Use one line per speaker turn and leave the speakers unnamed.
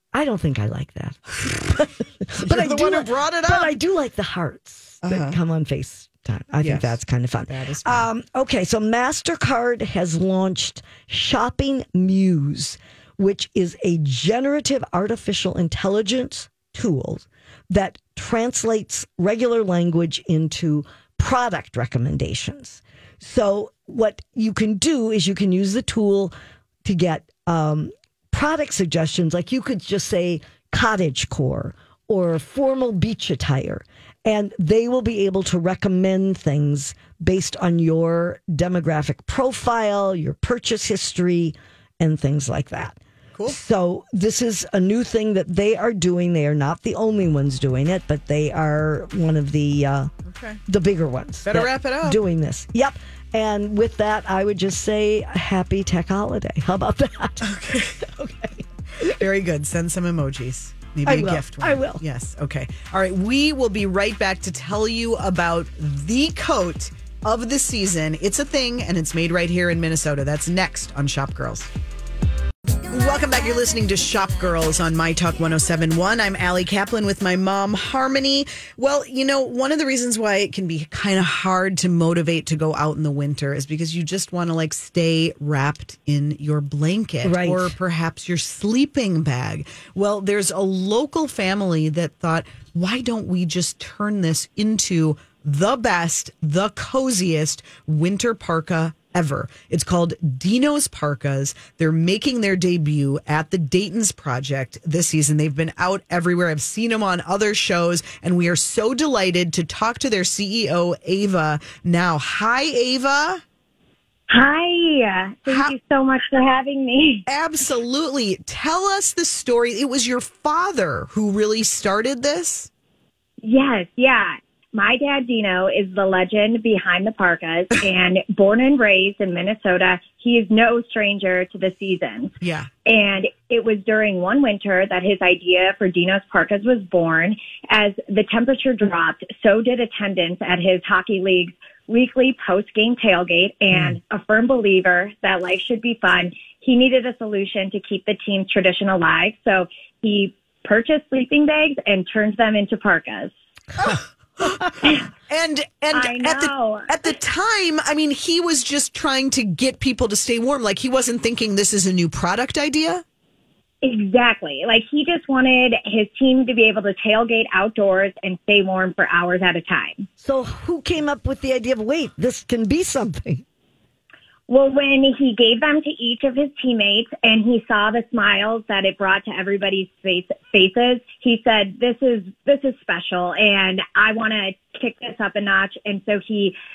I don't think I like that.
But
I do like-
brought it
But. I do like the hearts that come on FaceTime. I think that's kind of fun.
That is fun.
Um, okay, so MasterCard has launched Shopping Muse, which is a generative artificial intelligence tool that translates regular language into product recommendations. So, what you can do is you can use the tool to get um, product suggestions. Like you could just say cottage core or formal beach attire, and they will be able to recommend things based on your demographic profile, your purchase history, and things like that.
Cool.
So this is a new thing that they are doing. They are not the only ones doing it, but they are one of the uh,
Okay.
the bigger ones.
Better wrap it up.
Doing this. Yep. And with that, I would just say happy tech holiday. How about that? Okay. okay.
Very good. Send some emojis. Maybe
I
a
will.
gift. One.
I will.
Yes. Okay. All right. We will be right back to tell you about the coat of the season. It's a thing and it's made right here in Minnesota. That's next on Shop Girls. Welcome back. You're listening to Shop Girls on My Talk 1071. I'm Allie Kaplan with my mom, Harmony. Well, you know, one of the reasons why it can be kind of hard to motivate to go out in the winter is because you just want to like stay wrapped in your blanket
Right.
or perhaps your sleeping bag. Well, there's a local family that thought, why don't we just turn this into the best, the coziest winter parka ever. It's called Dino's Parkas. They're making their debut at the Dayton's Project this season. They've been out everywhere. I've seen them on other shows, and we are so delighted to talk to their CEO, Ava, now. Hi, Ava.
Hi. Thank you so much for having me.
Absolutely. Tell us the story. It was your father who really started this.
Yes, yeah. My dad, Dino, is the legend behind the parkas and born and raised in Minnesota. He is no stranger to the seasons.
Yeah.
And it was during one winter that his idea for Dino's Parkas was born. As the temperature dropped, so did attendance at his hockey league's weekly post game tailgate. Hmm. And a firm believer that life should be fun, he needed a solution to keep the team's tradition alive. So he purchased sleeping bags and turned them into parkas.
And and at the at the time, I mean, he was just trying to get people to stay warm. Like he wasn't thinking this is a new product idea.
Exactly. Like he just wanted his team to be able to tailgate outdoors and stay warm for hours at a time.
So who came up with the idea of wait, this can be something?
Well, when he gave them to each of his teammates and he saw the smiles that it brought to everybody's face, faces, he said, "This is this is special, and I want to kick this up a notch." And so he